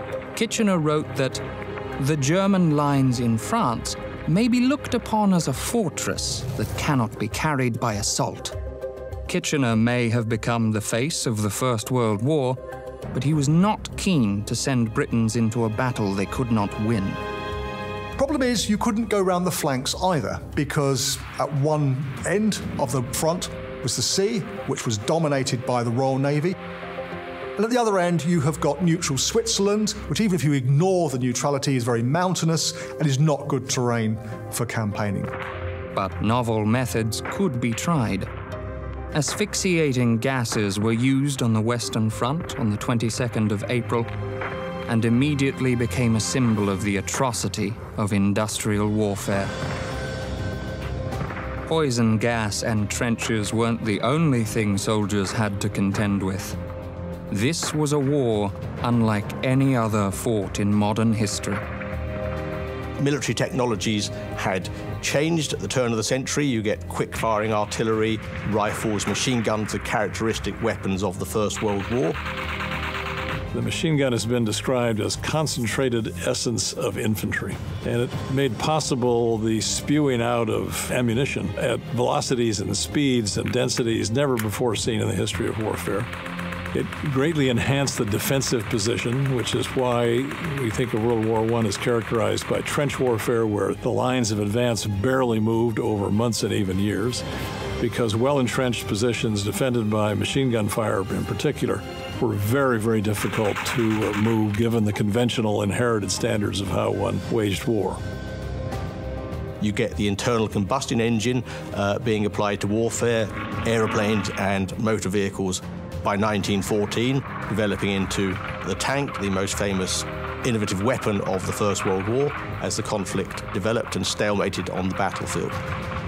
Kitchener wrote that the German lines in France may be looked upon as a fortress that cannot be carried by assault. Kitchener may have become the face of the First World War, but he was not keen to send Britons into a battle they could not win. The problem is, you couldn't go round the flanks either, because at one end of the front was the sea, which was dominated by the Royal Navy. And at the other end, you have got neutral Switzerland, which, even if you ignore the neutrality, is very mountainous and is not good terrain for campaigning. But novel methods could be tried. Asphyxiating gases were used on the Western Front on the 22nd of April and immediately became a symbol of the atrocity of industrial warfare. Poison gas and trenches weren't the only thing soldiers had to contend with. This was a war unlike any other fought in modern history. Military technologies had changed at the turn of the century. You get quick firing artillery, rifles, machine guns, the characteristic weapons of the First World War. The machine gun has been described as concentrated essence of infantry, and it made possible the spewing out of ammunition at velocities and speeds and densities never before seen in the history of warfare. It greatly enhanced the defensive position, which is why we think of World War I as characterized by trench warfare, where the lines of advance barely moved over months and even years, because well entrenched positions defended by machine gun fire in particular were very, very difficult to uh, move given the conventional inherited standards of how one waged war. You get the internal combustion engine uh, being applied to warfare, aeroplanes, and motor vehicles by 1914, developing into the tank, the most famous innovative weapon of the First World War, as the conflict developed and stalemated on the battlefield.